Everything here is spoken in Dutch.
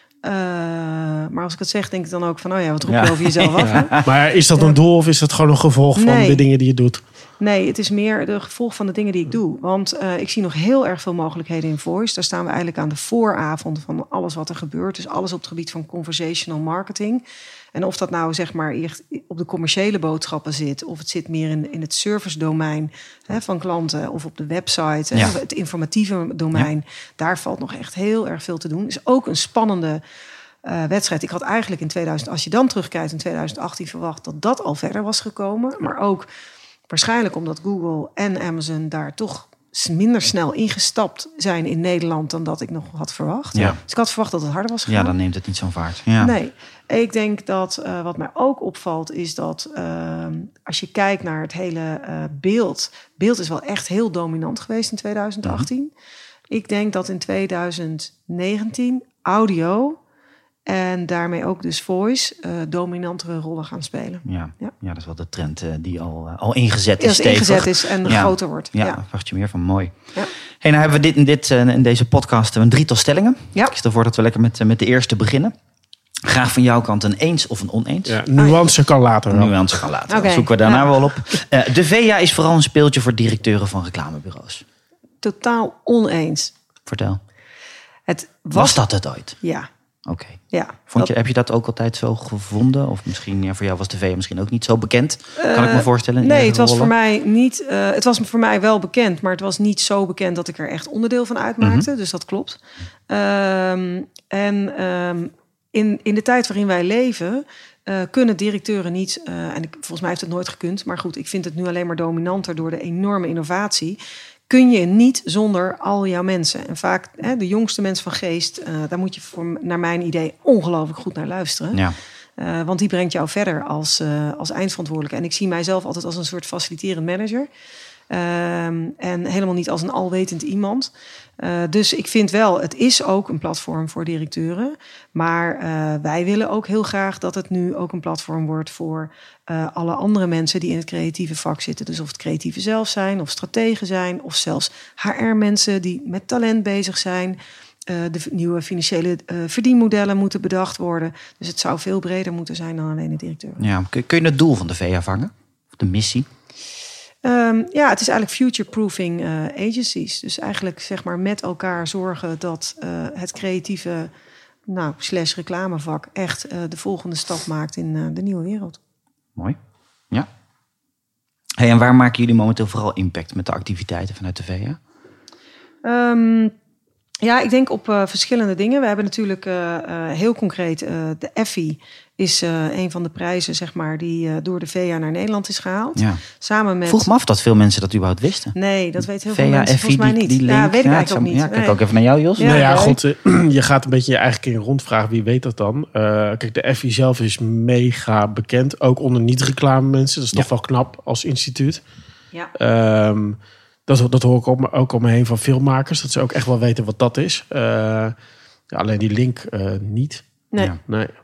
Eh, maar als ik het zeg, denk ik dan ook van, oh ja, wat roep je Ja. over jezelf af? Maar is dat een doel of is dat gewoon een gevolg van Nee. de dingen die je doet? Nee, het is meer de gevolg van de dingen die ik doe. Want eh, ik zie nog heel erg veel mogelijkheden in voice. Daar staan we eigenlijk aan de vooravond van alles wat er gebeurt. Dus alles op het gebied van conversational marketing. En of dat nou zeg maar echt op de commerciële boodschappen zit, of het zit meer in, in het service domein hè, van klanten, of op de website, hè, het informatieve domein. Daar valt nog echt heel erg veel te doen. Is ook een spannende eh, wedstrijd. Ik had eigenlijk in 2000, als je dan terugkijkt in 2018, verwacht dat dat al verder was gekomen. Maar ook waarschijnlijk omdat Google en Amazon daar toch minder snel ingestapt zijn in Nederland dan dat ik nog had verwacht. Ja. Dus ik had verwacht dat het harder was gegaan. Ja, dan neemt het niet zo'n vaart. Ja. Nee, ik denk dat eh, wat mij ook opvalt is dat ehm, als je kijkt naar het hele eh, beeld, beeld is wel echt heel dominant geweest in 2018. Ik denk dat in 2019 audio en daarmee ook dus voice eh, dominantere rollen gaan spelen. Ja. Ja. Ja. dat is wel de trend eh, die al, eh, al ingezet is. Ingezet is en Ja. groter wordt. Ja, Ja. verwacht je meer van. Mooi. Ja. Hey, nou hebben we dit, in, dit, eh, in deze podcast een drietal stellingen. Ja. Ik stel voor dat we lekker met, met de eerste beginnen. Graag van jouw kant een eens of een oneens. Ja, nuance kan later wel. Nuance gaan laten. Oké. Dat zoeken we daarna Ja. wel op. Eh, de VEA is vooral een speeltje voor directeuren van reclamebureaus. Totaal oneens. Vertel. Het was, Was dat het ooit? Ja, Oké. Ja, Vond je, dat- heb je dat ook altijd zo gevonden? Of misschien, ja, voor jou was de VA misschien ook niet zo bekend. kan ik me Eh, voorstellen. Nee, het was voor mij niet. eh, het was voor mij wel bekend, maar het was niet zo bekend dat ik er echt onderdeel van uitmaakte. Mhm. Dus dat klopt. Ehm, en ehm, in, in de tijd waarin wij leven. eh, kunnen directeuren niet, en ik, volgens mij heeft het nooit gekund, maar goed, ik vind het nu alleen maar dominanter door de enorme innovatie. Kun je niet zonder al jouw mensen. En vaak hè, de jongste mensen van geest, eh, daar moet je voor, naar mijn idee ongelooflijk goed naar luisteren. Ja, Eh, want die brengt jou verder als, eh, als eindverantwoordelijke. En ik zie mijzelf altijd als een soort faciliterend manager. Ehm, en helemaal niet als een alwetend iemand. Eh, dus ik vind wel, het is ook een platform voor directeuren. Maar eh, wij willen ook heel graag dat het nu ook een platform wordt voor eh, alle andere mensen die in het creatieve vak zitten. Dus of het creatieve zelf zijn, of strategen zijn, of zelfs HR-mensen die met talent bezig zijn. De nieuwe financiële verdienmodellen moeten bedacht worden. Dus het zou veel breder moeten zijn dan alleen de directeur. ja. Kun, je het doel van de VA vangen? Of de missie? Ehm, ja, het is eigenlijk future-proofing eh, agencies. Dus eigenlijk zeg maar met elkaar zorgen dat eh, het creatieve nou, slash reclamevak echt eh, de volgende stap maakt in de nieuwe wereld. Mooi. Ja. Hey, en waar maken jullie momenteel vooral impact met de activiteiten vanuit de VA? Ehm, ja, ik denk op eh, verschillende dingen. We hebben natuurlijk eh, eh, heel concreet eh, de Effie is eh, een van de prijzen zeg maar die eh, door de VA naar Nederland is gehaald. Ja. Samen met Vroeg me af dat veel mensen dat überhaupt wisten. Nee, dat weet heel veel mensen volgens mij die, niet. die link. ja, weet ik Ja, eigenlijk ook niet. Ja, kijk Nee. ook even naar jou, Jos. Ja. nou ja, goed. je gaat een beetje je eigen keer een rondvragen. Wie weet dat dan? Eh, kijk, de FI zelf is mega bekend. Ook onder niet-reclame mensen. Dat is toch wel knap als instituut. Ja. Ehm, dat, dat hoor ik om, ook om me heen van filmmakers. Dat ze ook echt wel weten wat dat is. Eh, ja, alleen die link eh, niet. Nee. Ja. Nee.